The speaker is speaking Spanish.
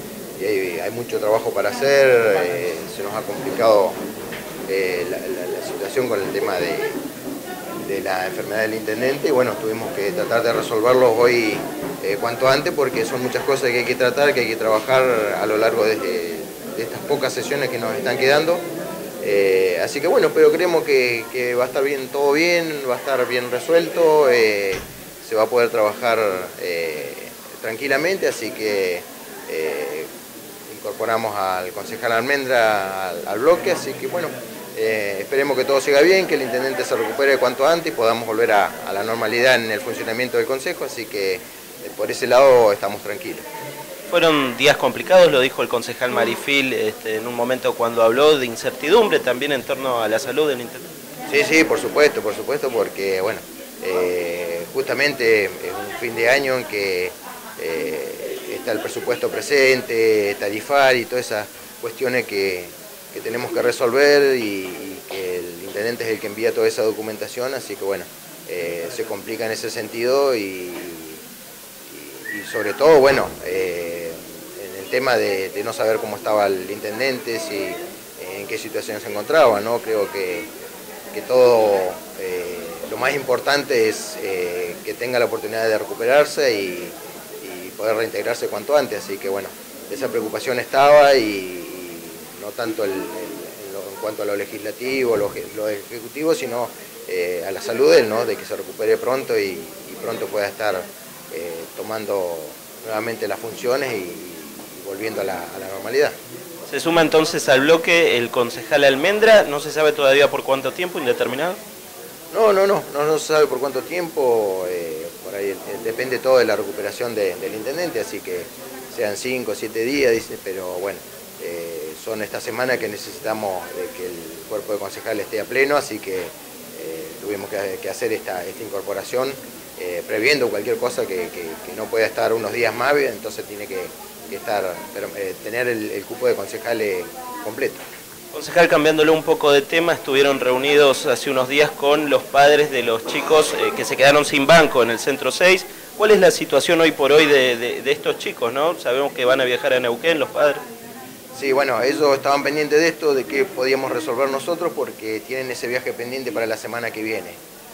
hay, mucho trabajo para hacer, eh, se nos ha complicado la, situación con el tema de, la enfermedad del intendente y bueno, tuvimos que tratar de resolverlo hoy cuanto antes porque son muchas cosas que hay que tratar, que hay que trabajar a lo largo de, estas pocas sesiones que nos están quedando. así que bueno, pero creemos que, va a estar bien, todo bien, va a estar bien resuelto se va a poder trabajar eh, tranquilamente, así que eh, incorporamos al concejal Almendra al, bloque, así que bueno, eh, esperemos que todo siga bien, que el intendente se recupere cuanto antes y podamos volver a, la normalidad en el funcionamiento del consejo, así que por ese lado estamos tranquilos. Fueron días complicados, lo dijo el concejal Marifil este, en un momento cuando habló de incertidumbre también en torno a la salud del intendente. Sí, sí, por supuesto, por supuesto, porque bueno, justamente es un fin de año en que eh, está el presupuesto presente, tarifar y todas esas cuestiones que, tenemos que resolver y, que el intendente es el que envía toda esa documentación, así que bueno, eh, se complica en ese sentido y, sobre todo, bueno, eh, en el tema de, no saber cómo estaba el intendente, si, en qué situación se encontraba, ¿no? Creo que, que todo lo más importante es que tenga la oportunidad de recuperarse y, poder reintegrarse cuanto antes. Así que bueno, esa preocupación estaba y, no tanto en cuanto a lo legislativo, lo, ejecutivo, sino eh, a la salud de él, ¿no? de que se recupere pronto y, pronto pueda estar eh, tomando nuevamente las funciones y, volviendo a la, a la normalidad. Se suma entonces al bloque el concejal Almendra, no se sabe todavía por cuánto tiempo, indeterminado. No, no, no, no, se sabe por cuánto tiempo, eh, por ahí eh, depende todo de la recuperación del intendente, así que sean cinco o siete días, dice, pero bueno, eh, son esta semana que necesitamos que el cuerpo de concejal esté a pleno, así que tuvimos que, hacer esta, incorporación previendo cualquier cosa que, no pueda estar unos días más, entonces tiene que, estar, tener el cupo de concejales completo. Concejal, cambiándole un poco de tema, estuvieron reunidos hace unos días con los padres de los chicos eh, que se quedaron sin banco en el Centro 6. ¿Cuál es la situación hoy por hoy de, estos chicos? no? Sabemos que van a viajar a Neuquén los padres. Sí, bueno, ellos estaban pendientes de esto, de qué podíamos resolver nosotros, porque tienen ese viaje pendiente para la semana que viene.